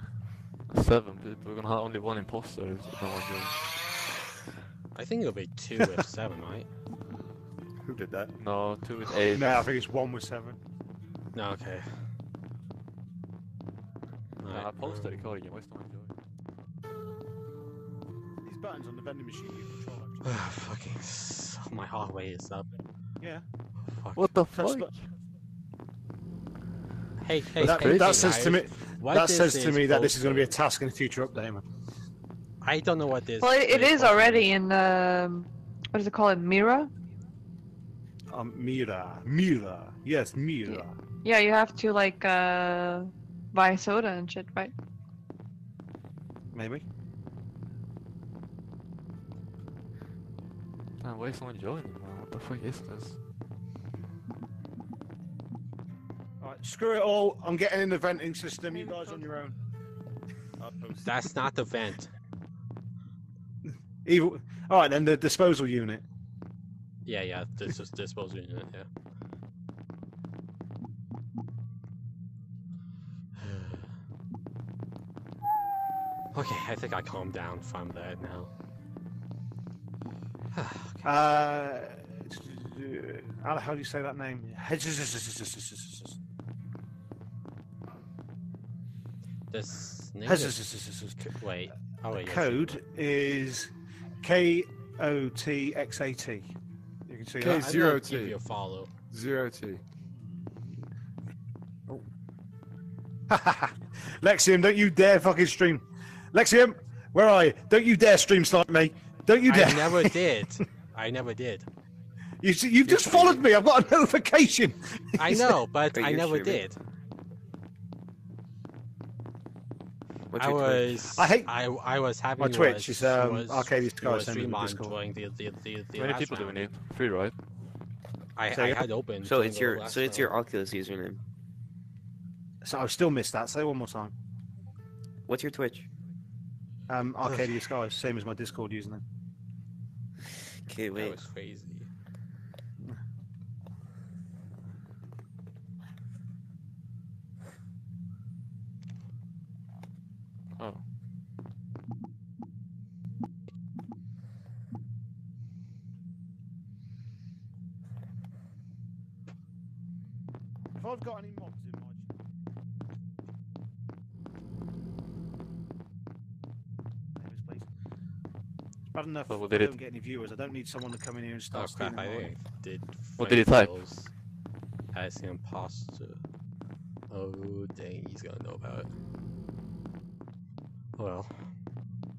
Seven people. We're gonna have only one imposter. if no one goes. I think it'll be two with seven, right? Who did that? No, two with eight. No, I think it's one with seven. No, okay. Nah, I Alright, posted the um, code again. Where's no? These buttons on the vending machine you control. actually. Fucking. s- My heart rate is up. Yeah. Fuck. What the Press fuck? bu- Hey, hey, that, hey, that hey, says to guys. me. What that is says to me that this is going to be a poster? task in a future update, man. I don't know what this. Well, it, it this already in um, what is it called? Mira. Um, Mira, Mira, yes, Mira. Yeah, you have to like uh, buy soda and shit, right? Maybe. Man, why is someone joining? Man? What the fuck is this? Alright, screw it all. I'm getting in the venting system. You guys on your own. That's not the vent. Either. All right, then the disposal unit. Yeah, yeah. This is disposal unit. Yeah. Okay, I think I calmed down from that now. Uh, how do you say that name? This name is... Wait. Oh, wait. yes, Code is K O T X A T. You can see K that. zero T. Give you a follow. Zero T. Lexiam, don't you dare fucking stream. Lexiam, where are you? Don't you dare stream snipe me. Don't you dare. I never did. I never did. You, see- you've just followed me. I've got a notification. I know, but Wait, I never streaming? did. I was. I hate- I, I was having. My Twitch was, is, um, was, Arcadius Sky, was same with stream on Discord. during the the the, the How many people do we round. Three, right? I, Say I had open. So it's your so it's your. Oculus username. So I've still missed that. Say it one more time. What's your Twitch? Um, Arcadia Skies, same as my Discord username. Okay, That wait. was crazy. Bad enough Well, I did it- don't get any viewers. I don't need someone to come in here and Oh start crap! stealing I think I did. What did he type? Frankels As an imposter. Oh dang! He's gonna know about it. Well.